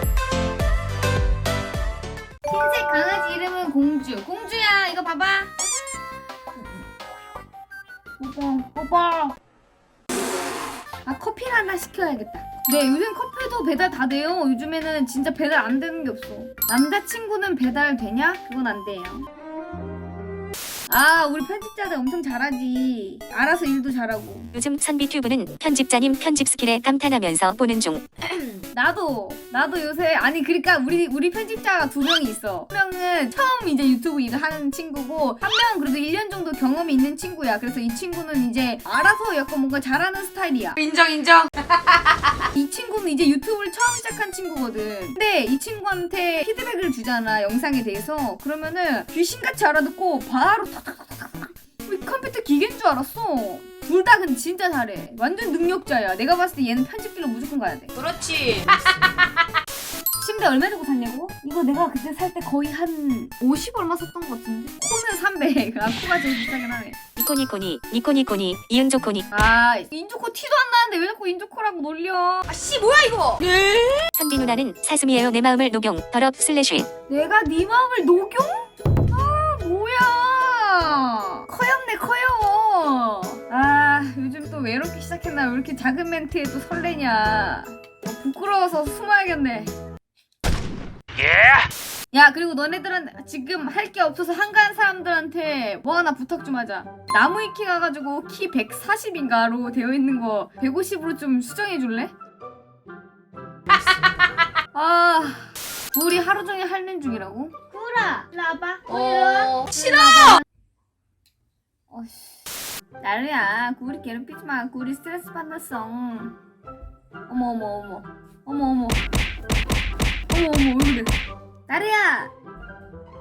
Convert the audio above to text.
흰색 강아지 이름은 공주. 공주야 이거 봐봐. 뽀뽀 뽀뽀 아 커피를 하나 시켜야겠다. 네 요즘 커피도 배달 다 돼요. 요즘에는 진짜 배달 안 되는 게 없어. 남자친구는 배달 되냐? 그건 안 돼요 아 우리 편집자들 엄청 잘하지 알아서 일도 잘하고 요즘 선비튜브는 편집자님 편집 스킬에 감탄하면서 보는 중. 나도 나도 요새 아니 그러니까 우리 우리 편집자가 두 명이 있어. 한 명은 처음 이제 유튜브 일을 하는 친구고 한 명은 그래도 1년 정도 경험이 있는 친구야. 그래서 이 친구는 이제 알아서 약간 뭔가 잘하는 스타일이야. 인정 인정. 이 친구는 이제 유튜브를 처음 시작한 친구거든. 근데 이 친구한테 피드백을 주잖아 영상에 대해서. 그러면은 귀신같이 알아듣고 바로 탁탁탁탁탁. 우리 컴퓨터 기계인 줄 알았어 둘 다 근데 진짜 잘해 완전 능력자야 내가 봤을 때 얘는 편집기로 무조건 가야 돼 그렇지. 침대 얼마 주고 샀냐고? 이거 내가 그때 살 때 거의 한 50 얼마 샀던 것 같은데? 코는 300. 아, 코가 제일 비싸긴 하네. 니코니코니 니코니코니 이응조코니 아, 인조코 티도 안 나는데 왜 자꾸 인조코라고 놀려? 아 씨 뭐야 이거? 선비 누나는 사슴이에요 내 마음을 녹용 더럽 슬래쉬 내가 네 마음을 녹용? 아, 뭐야. 또 외롭기 시작했나? 왜 이렇게 작은 멘트에 또 설레냐? 어, 부끄러워서 숨어야겠네. 야 그리고 너네들은 지금 할 게 없어서 한가한 사람들한테 뭐 하나 부탁 좀 하자 나무 위키 가가지고 키 140인가로 되어 있는 거 150으로 좀 수정해 줄래? 아 우리 하루 종일 할는 중이라고? 구라 일로 와봐 어 싫어. 나루야 구리 괴롭히지 마. 구리 스트레스 받았어. 어머 어머 어머. 어머 어머. 어머 어머 왜 그래? 나루야!